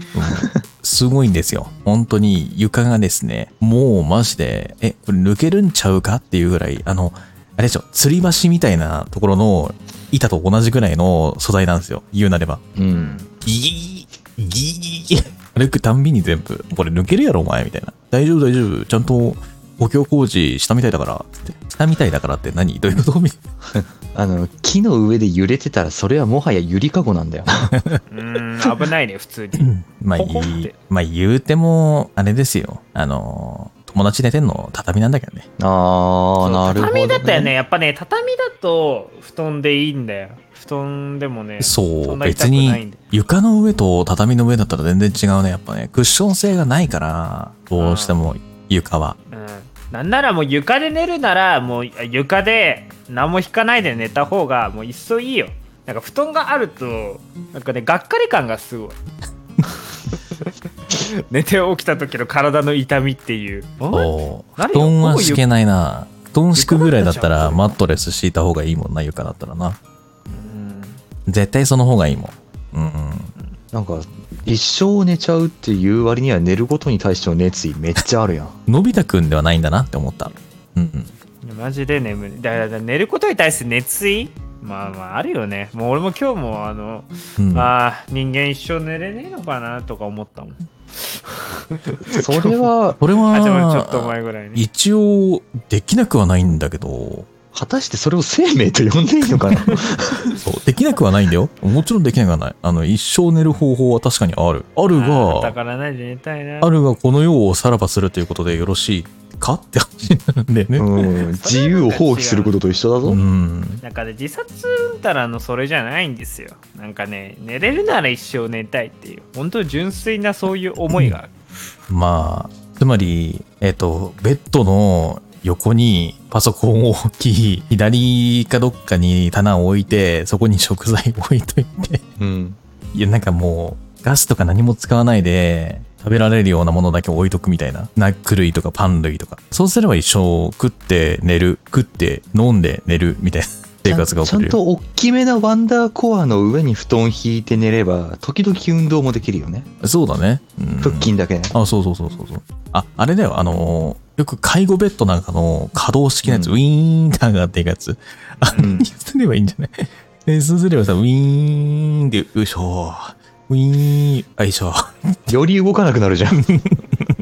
すごいんですよ。本当に床がですね、もうマジで、え、これ抜けるんちゃうかっていうぐらい、あの、あれでしょ、吊り橋みたいなところの板と同じぐらいの素材なんですよ。言うなれば。うんギーギー歩くたんびに全部、これ抜けるやろお前みたいな。大丈夫大丈夫。ちゃんと補強工事したみたいだから。つってしたみたいだからって何どういうことあの木の上で揺れてたらそれはもはやゆりかごなんだよ なうーん危ないね普通にまあポコっいいて。まあ言うても、あれですよ。あの、友達寝てんの畳なんだけどね。あー なるほど、畳ね、だったよねやっぱね畳だと布団でいいんだよ布団でもねそんう、な別痛くないんにだよ床の上と畳の上だったら全然違うね。やっぱね、クッション性がないから、どうしても床は。うんなんならもう床で寝るならもう床で何も引かないで寝た方がもう一層いいよなんか布団があるとなんかねがっかり感が すごい寝て起きた時の体の痛みっていうそう。何布よ団は敷けないな。布団敷くぐらいだった床だらったじゃんマットレス敷いた方がいいもんな、床だったらな。うん絶対その方がいいもん。うんうん。なんか一生寝ちゃうっていう割には寝ることに対しての熱意めっちゃあるや んのび太くんではないんだなって思った。うんうん。マジで眠いだからだから寝ることに対する熱意まあまああるよねもう俺も今日もあの、うん、ああ人間一生寝れねえのかなとか思ったもんそれはこれあでもちょっとは、前ぐらいに一応、できなくはないんだけど、果たしてそれを生命と呼んでいいのかなそう、できなくはないんだよ。もちろんできなくはない。あの、一生寝る方法は確かにある。あるああだが、からないで寝たいなあるがこの世をさらばするということでよろしいかって話になるんだよね。うん 自由を放棄することと一緒だぞ、うん。なんかね、自殺うんたらのそれじゃないんですよ。なんかね、寝れるなら一生寝たいっていう、本当に純粋なそういう思いがある。まあ、つまり、えっ、と、ベッドの横にパソコンを置き、左かどっかに棚を置いて、そこに食材を置いといて、うんいや、なんかもう、ガスとか何も使わないで、食べられるようなものだけ置いとくみたいな。ナック類とかパン類とか。そうすれば一生食って寝る、食って飲んで寝るみたいな生活がち起ゃこんるちゃん。と大きめなワンダーコアの上に布団引いて寝れば時々運動もできるよねそうだね。うん腹筋だけね、 あ、そうそうそうそうそう。あ、あれだよ、あのーよく介護ベッドなんかの可動式のやつ、うんウィーンって上がっていくやつ。あれに すればいいんじゃない、でそうすればさ、ウィーンで、よいしょウィーン、よいしょ より動かなくなるじゃん